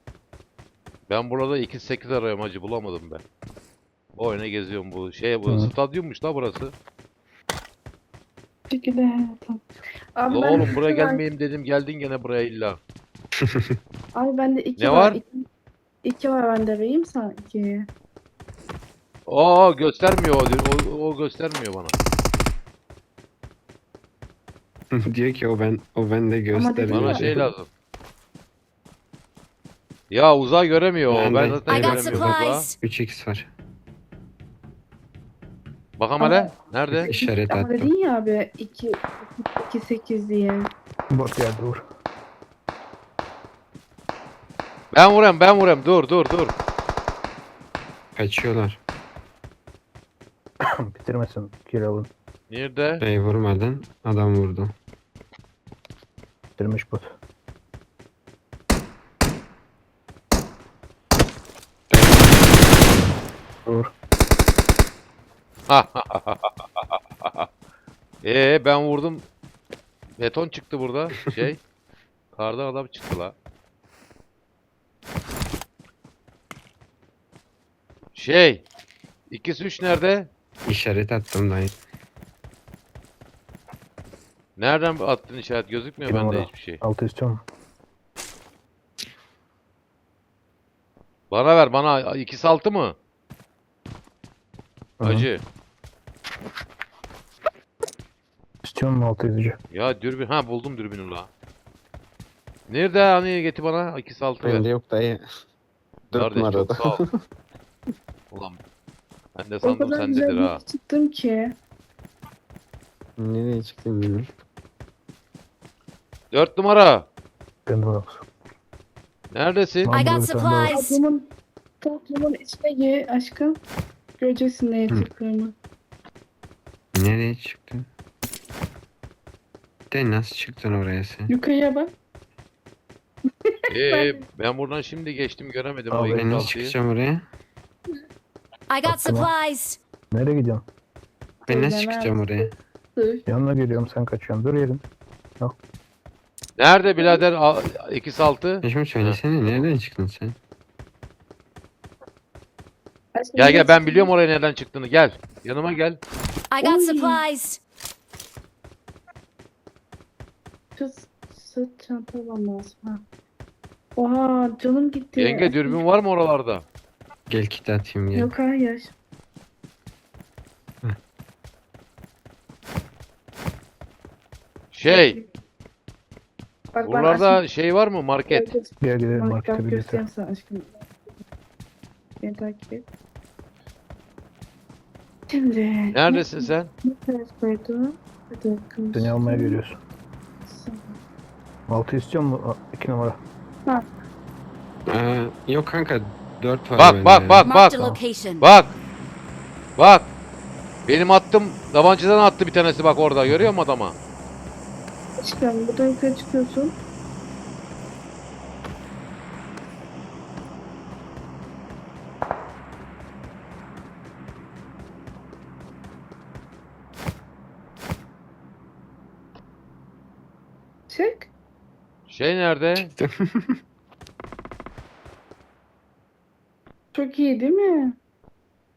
Ben burada 2.8 arıyorum hacı bulamadım ben. Oyuna geziyorum bu. Şey bu Hı. stadyummuş la burası. Şekilde hayatım. Abi La ben- oğlum buraya ben- gelmeyeyim dedim geldin gene buraya illa. Abi bende iki Ne var. İki, iki var bende vereyim sana iki. Aa göstermiyor o, o, o göstermiyor bana. Diyor ki o ben o bende dedim gösteriyor. Bana şey lazım. Ya uzağı göremiyor o. Ben Ben de- zaten I got göremiyorum uzağı. supplies. 3x var. Bakalım hele. Nerede? İşaret Ama attım. dedin ya abi iki, iki sekiz diye. Bot geldi vur. Ben vurayım ben vurayım. Dur dur dur. Kaçıyorlar. Bitirmesin kill alın. Nerede? Bey vurmadın. Adam vurdu. Bitirmiş bot. Vur. Ee ben vurdum. Beton çıktı burada. Şey. Kardan adam çıktı la. Şey. İkisi üç nerede? İşaret attım dayı. Nereden attın işaret? Gözükmüyor Bir bende numara. hiçbir şey. Altı istiyorum. Bana ver bana. İkisi altı mı? Hı hı. Acı. İstiyorum mu altı yüzücü? Ya dürbün. Ha buldum dürbünü la. Nerede hani getir bana? İkisi altı ver. Bende yok dayı. Dört Kardeş çok numarada. sağ ol. Ulan ben de O sandım kadar sendedir güzel ha. bir çıktım ki. Nereye çıktın bilmiyorum. Dört numara. Ben de bak. Neredesin? I Tamam, got supplies. Toplumun, toplumun içine gir aşkım. Göreceksin neye Hı. tıkladığımı. Nereye çıktın? De nasıl çıktın oraya sen? Yukarıya bak. Ee, ben buradan şimdi geçtim göremedim o Abi, Ben nasıl çıkacağım oraya? I got supplies. Nereye gidiyorsun? Ben nasıl Söylemez. çıkacağım oraya? Dur. Yanına geliyorum sen kaçıyorsun. Dur yerin. Nerede birader A- ikisi altı? Ya şimdi söylesene nereden çıktın sen? Aşkım, Gel gel ben biliyorum oraya nereden çıktığını gel. Yanıma gel. I got Oy. supplies. s- sırt çanta almam lazım. Ha. Oha canım gitti. Yenge dürbün var mı oralarda? Gel kit atayım gel. Yok hayır. Şey, Bak ben buralarda şey var mı market? aşkım- Gel gidelim Bak, markete birlikte. göstereyim sana aşkım. Beni takip et. Şimdi. Neredesin sen? Ne ters koydum? Bir dakika. Seni almaya geliyoruz. Altı istiyor mu? Aa, İki numara. Aa, yok kanka 4 var Bak bende bak bak Marked bak. location. Bak. Bak. Benim attım tabancadan attı bir tanesi bak orada görüyor musun adama? Aşkım buradan yukarı çıkıyorsun. Şey nerede? Çok iyi değil mi?